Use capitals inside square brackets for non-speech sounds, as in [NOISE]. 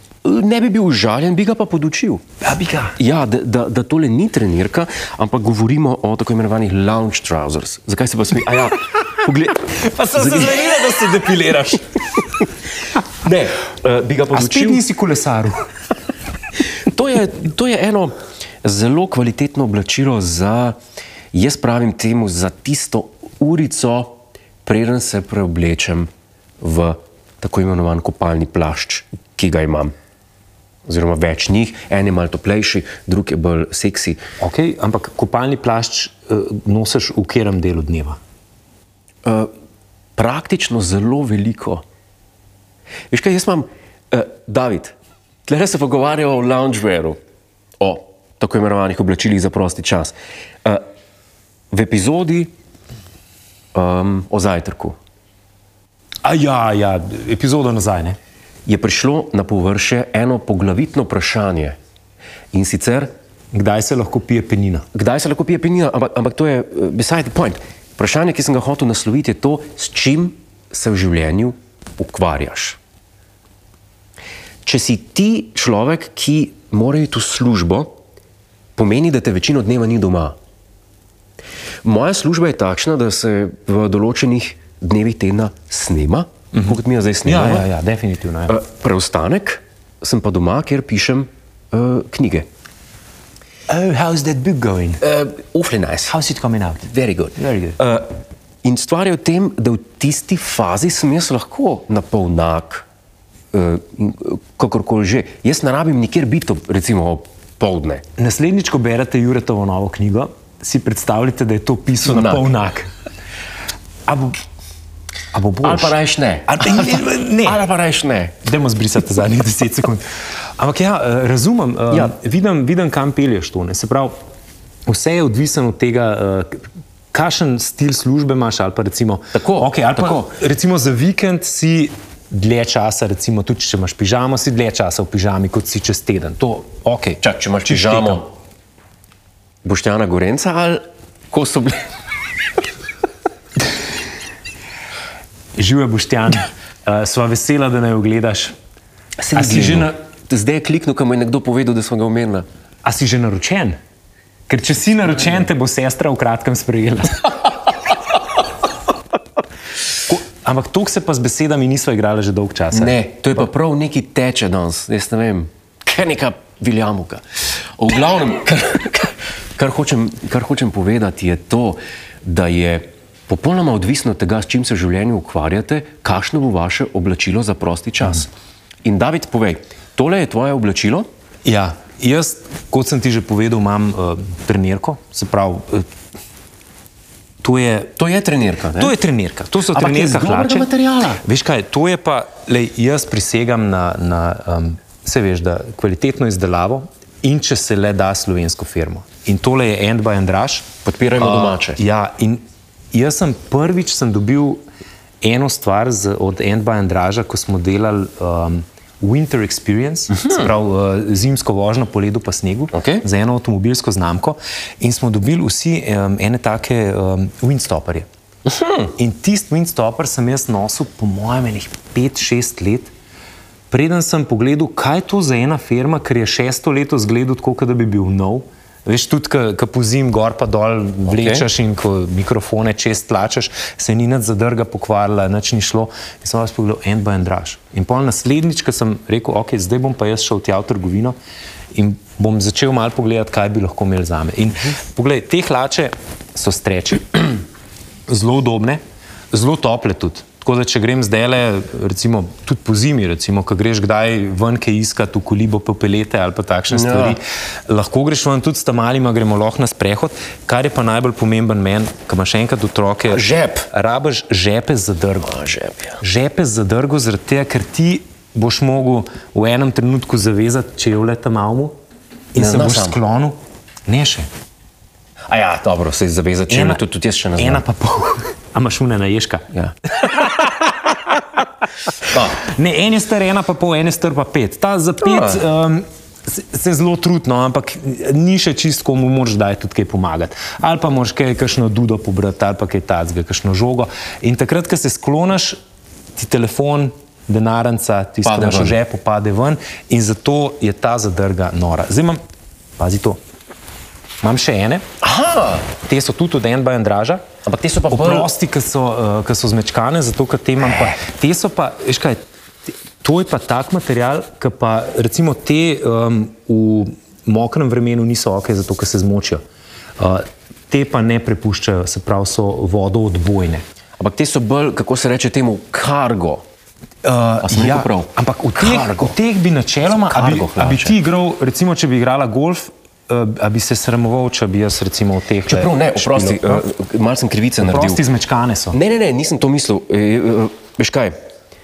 Ne bi bil užaljen, bi ga pa podučil. Ja, bi ga. Ja, da, da, da tole ni trenirka, ampak govorimo o tako imenovanih lounge trousers. Zakaj se pa smeji? Ja, pogled, Pa sem se zavedal, da se depiliraš. [LAUGHS] ne, uh, bi ga A spet podučil. nisi kolesaril. To je, to je eno zelo kvalitetno oblačilo za, jaz pravim temu, za tisto urico, preden se preoblečem v tako imenovan kopalni plašč, ki ga imam. Oziroma več njih, en je malo toplejši, drug je bolj seksi. Okay, ampak kopalni plašč uh, nosiš v katerem delu dneva? Uh, praktično zelo veliko. Veš kaj, jaz imam, uh, David, tleh se pogovarjamo o loungewearu, o tako imenovanih oblačilih za prosti čas. Uh, v epizodi um, o zajtrku A ja, ja, epizodo nazaj. Ne? je prišlo na površje eno poglavitno vprašanje in sicer, Kdaj se lahko pije penina? kdaj se lahko pije penina, ampak, ampak to je uh, beside the point. Vprašanje, ki sem ga hotel nasloviti, je to, s čim se v življenju ukvarjaš. Če si ti človek, ki mora iti v službo, pomeni, da te večino dneva ni doma. Moja služba je takšna, da se v določenih dnevih tedna snema, uh -huh. kot mi jo zdaj Ja, snemamo. ja, ja definitivno. Ja. Eh, Preostanek sem pa doma, kjer pišem uh, knjige. Oh, how's that book going? Uh, Uflenajs. How's it coming out? Very good. Very good. Uh, uh, in stvar je v tem, da v tisti fazi sem jaz lahko na pol nag, kakorkoli že. Jaz ne rabim nikjer biti, ob- recimo, ob povdne. Naslednjič, ko berete Juretovo novo knjigo, si predstavljate, da je to pisal na Sunak. polnak. A bo, a bo boš? Ali pa rajš ne. Ali pa- ne. Ali pa rajš ne. Dajmo zbrisati [LAUGHS] zadnjih 10 sekund. Ampak ja, eh, razumem, ja. Ja. Vidim, vidim, kam pelješ to. Ne. Se pravi, vse je odvisno od tega, eh, kakšen stil službe imaš. Ali pa recimo, Tako, okay, ali pa, tako. recimo za vikend si dlje časa, recimo, tudi če imaš pižamo, si dlje časa v pižami, kot si čez teden. To, okay. Čak, če imaš čežamo, boštjana Gorenca ali ko so bili. Živijo [LAUGHS] boštjan, uh, sva vesela, da naj ogledaš. A si že na- Zdaj je kliknil, ko mu je nekdo povedal, da smo ga omenili. A si že naročen? Ker če si naročen, te bo sestra v kratkem [LAUGHS] sprejela. Ko, ampak to se pa z besedami nismo igrali že dolg čas. Ne, to je pa prav neki teče danes, jaz ne vem, kaj neka viljamuka. V glavnem, kar, kar- kar, hočem, kar hočem povedati, je to, da je popolnoma odvisno od tega, s čim se v življenju ukvarjate, kakšno bo vaše oblačilo za prosti čas. In David, povej, tole je tvoje oblačilo, Ja, jaz, kot sem ti že povedal, imam uh, trenirko, se pravi, uh, to je to je trenirka. Ne? To je trenirka, to so Ampak je iz trenirka dobrega hlače. materiala. Veš kaj, to je pa, lej, jaz prisegam na, na um, se veš, da kvalitetno izdelavo in če se le da slovensko firmo. In tole je End by Andraš. Podpirajmo A, domače. Ja, in jaz sem prvič sem dobil eno stvar z, od End by Andraža, ko smo delali um, Winter Experience, uh -huh. se pravi uh, zimsko vožnjo po ledu pa snegu Mhm. Okej. za eno avtomobilsko znamko in smo dobili vsi um, ene take um, windstoperje. Mhm. In tisti windstoper sem jaz nosil, po mojem, enih 5-6 let. Preden sem pogledal, kaj je to za ena firma, ker je šesto leto zgledal tako, kot da bi bil nov. Veš, tudi, ko pozim gor pa dol vlečeš okay. in ko mikrofone čez tlačeš, se ni nad zadrga pokvarila, nič ni šlo. In sem vas pogledal, en bo en draž. In pol naslednjič, ko sem rekel, ok, zdaj bom pa jaz šel tja v trgovino in bom začel malo pogledati, kaj bi lahko imeli za me. In poglej, te hlače so streči zelo udobne, zelo tople tudi. Tako da, če grem zdaj le, recimo, tudi po zimi, recimo, ko greš kdaj ven, kaj iskati, v kolibo popelete ali pa takšne Ja. ja. stvari, lahko greš ven tudi s tamalima, gremo lahko na sprehod. Kar je pa najbolj pomemben meni, ko imaš enkrat otroke, Žep. rabaš žepe za drgo. A, žep, ja. Žepe za drgo, zaradi tega, ker ti boš mogel v enem trenutku zavezati čevlje tam avmu in Ne, se ne boš sam. sklonil, ne še. A ja, dobro, se zavezati, če ne, to tudi jaz še ne znam. Ena pa pol. [LAUGHS] A imaš une naješka? [LAUGHS] Ja. Pa, Ne, en je star ena, pa pol, en je star pa pet. Ta za pet Ja. um, se, se zelo trudno, ampak eh, ni še čist, komu moraš daj tudi kaj pomagati. Ali pa moraš kaj, kakšno dudo pobrati, ali pa kaj tacga, kakšno žogo. In takrat, ko se sklonaš, ti telefon, denarnica, ti Pade sklonaš v ven. žepu, pade ven in zato je ta zadrga nora. Zdaj imam, pazi to, imam še ene, aha, te so tudi od Enba in Draža. ampak te so pa bolj- Oprosti, ki so, eh, ki so zmečkane, zato ker te imam pa. Te so pa, veš kaj, te- to je pa tak material, ki pa recimo te um, v mokrem vremenu niso ok, zato ker se zmočijo. Uh, te pa ne prepuščajo, se pravi, so vodoodbojne. Ampak te so bolj, kako se reče temu, kargo. Uh, sem rekel prav? ampak v teh, Cargo. v teh bi načeloma, a bi, Cargo a bi hlače. ti igral, recimo, če bi igrala golf, uh, a bi se sramoval, če bi jaz recimo v teh. Čeprav ne, oprosti, uh, eh, malo sem krivice naredil. prosti zmečkane so. Ne, ne, ne, nisem to mislil. E, e, veš kaj,